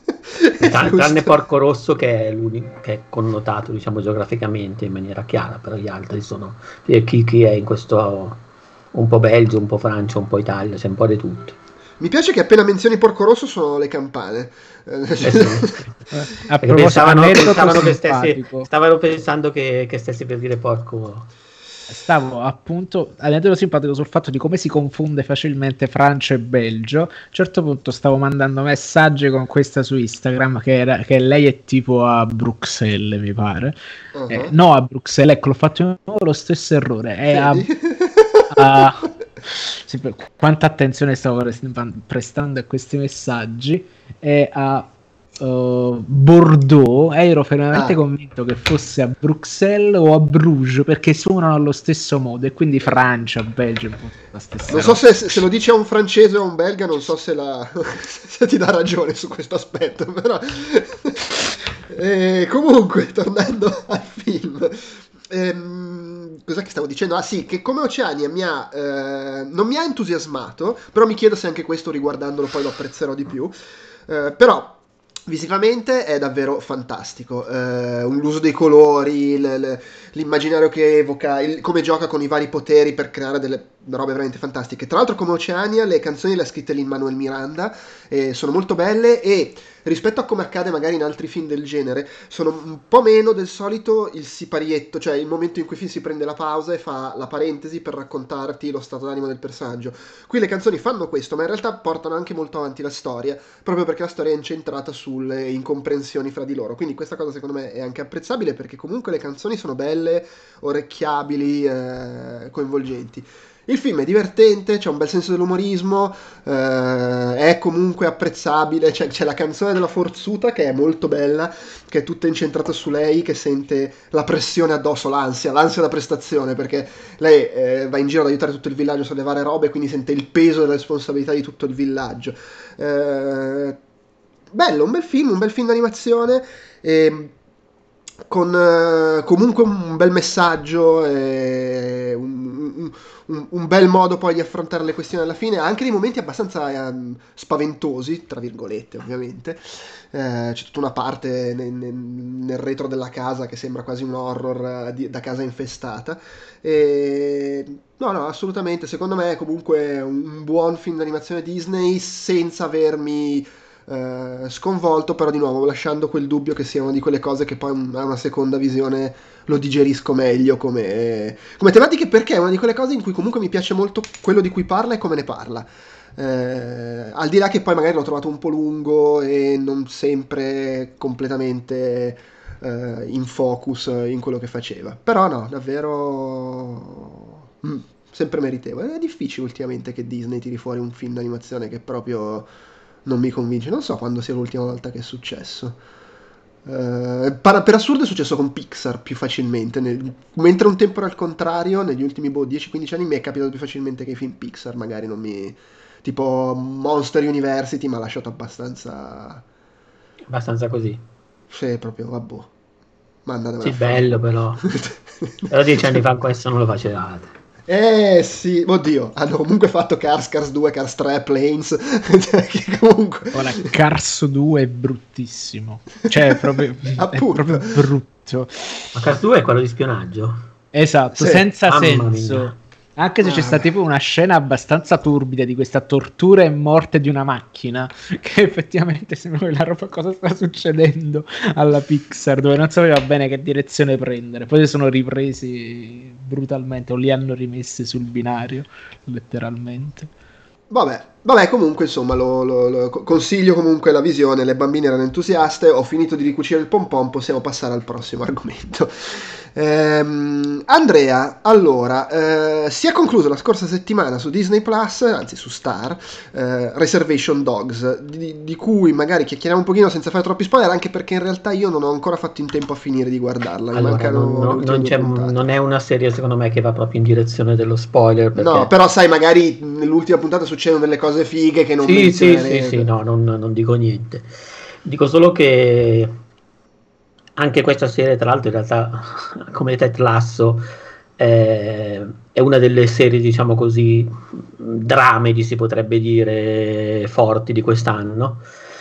tranne Porco Rosso che è, l'unico, che è connotato diciamo geograficamente in maniera chiara, però gli altri sono chi, chi è in questo un po' Belgio, un po' Francia, un po' Italia, c'è un po' di tutto. Mi piace che appena menzioni Porco Rosso sono le campane. Eh sì. eh, pensavano, pensavano che stessi, stavano pensando che, che stessi per dire porco stavo appunto aneddoto simpatico sul fatto di come si confonde facilmente Francia e Belgio. A un certo punto stavo mandando messaggi con questa su Instagram che, era, che lei è tipo a Bruxelles, mi pare. Uh-huh. Eh, no, a Bruxelles, ecco, l'ho fatto di nuovo lo stesso errore. È a, a sì, quanta attenzione stavo prestando a questi messaggi. È a uh, Bordeaux ero fermamente ah. convinto che fosse a Bruxelles o a Bruges perché suonano allo stesso modo e quindi Francia, Belgio la stessa non so se, se, lo dice a un francese o a un belga non so se, la, se ti dà ragione su questo aspetto però e comunque tornando al film ehm, cos'è che stavo dicendo? Ah sì, che come Oceania mi ha, eh, non mi ha entusiasmato, però mi chiedo se anche questo riguardandolo poi lo apprezzerò di più. Eh, però Visivamente è davvero fantastico, eh, l'uso dei colori, l- l- l'immaginario che evoca, il- come gioca con i vari poteri per creare delle robe veramente fantastiche. Tra l'altro come Oceania le canzoni le ha scritte Lin Manuel Miranda, e sono molto belle e rispetto a come accade magari in altri film del genere, sono un po' meno del solito il siparietto, cioè il momento in cui il film si prende la pausa e fa la parentesi per raccontarti lo stato d'animo del personaggio. Qui le canzoni fanno questo, ma in realtà portano anche molto avanti la storia, proprio perché la storia è incentrata sulle incomprensioni fra di loro. Quindi questa cosa secondo me è anche apprezzabile perché comunque le canzoni sono belle, orecchiabili, eh, coinvolgenti. Il film è divertente, c'è un bel senso dell'umorismo, eh, è comunque apprezzabile, c'è, c'è, la canzone della Forzuta che è molto bella, che è tutta incentrata su lei, che sente la pressione addosso, l'ansia, l'ansia da prestazione, perché lei eh, va in giro ad aiutare tutto il villaggio a sollevare robe, quindi sente il peso della responsabilità di tutto il villaggio. Eh, bello, un bel film, un bel film d'animazione. E con uh, comunque un bel messaggio e un, un, un, bel modo poi di affrontare le questioni alla fine, anche nei momenti abbastanza um, spaventosi, tra virgolette ovviamente. Eh, c'è tutta una parte nel, nel, retro della casa che sembra quasi un horror uh, di, da casa infestata. E, no, no, assolutamente, secondo me è comunque un buon film d'animazione Disney senza avermi eh, sconvolto, però di nuovo lasciando quel dubbio che sia una di quelle cose che poi a una seconda visione lo digerisco meglio come, come tematiche, perché è una di quelle cose in cui comunque mi piace molto quello di cui parla e come ne parla. Eh, al di là che poi magari l'ho trovato un po' lungo e non sempre completamente eh, in focus in quello che faceva. Però no, davvero mm, sempre meritevole. È difficile ultimamente che Disney tiri fuori un film d'animazione che proprio non mi convince. Non so quando sia l'ultima volta che è successo. Uh, per assurdo è successo con Pixar più facilmente, nel, mentre un tempo era al contrario, negli ultimi boh, 10-15 anni mi è capitato più facilmente che i film Pixar magari non mi... tipo Monster University mi ha lasciato abbastanza... Abbastanza così. Sì, proprio, vabbè. Manda sì, bello però. però dieci anni fa questo non lo facevate. Eh sì, oddio, hanno comunque fatto Cars, Cars 2, Cars 3, Planes. Cioè, comunque... Ora, Cars 2 è bruttissimo. Cioè, è proprio, è proprio brutto. Ma Cars 2 è quello di spionaggio? Esatto, sì. senza Mamma senso. Mia. Anche se ah. c'è stata tipo una scena abbastanza turbida di questa tortura e morte di una macchina, che effettivamente sembra la roba cosa sta succedendo alla Pixar, dove non sapeva bene che direzione prendere. Poi si sono ripresi brutalmente o li hanno rimessi sul binario, letteralmente. Vabbè, vabbè, comunque insomma lo, lo, lo, consiglio comunque la visione, le bambine erano entusiaste, ho finito di ricucire il pompon, possiamo passare al prossimo argomento. Ehm, Andrea, allora, eh, si è conclusa la scorsa settimana su Disney Plus, anzi su Star, eh, Reservation Dogs, di, di, cui magari chiacchieriamo un pochino senza fare troppi spoiler, anche perché in realtà io non ho ancora fatto in tempo a finire di guardarla. Allora, non, non, non, è una serie secondo me che va proprio in direzione dello spoiler. Perché... No, però sai, magari nell'ultima puntata succedono delle cose fighe che non Sì, sì, sì, sì, no, non, non dico niente. Dico solo che anche questa serie, tra l'altro, in realtà, come Ted Lasso, eh, è una delle serie, diciamo così, dramedi, si potrebbe dire, forti di quest'anno.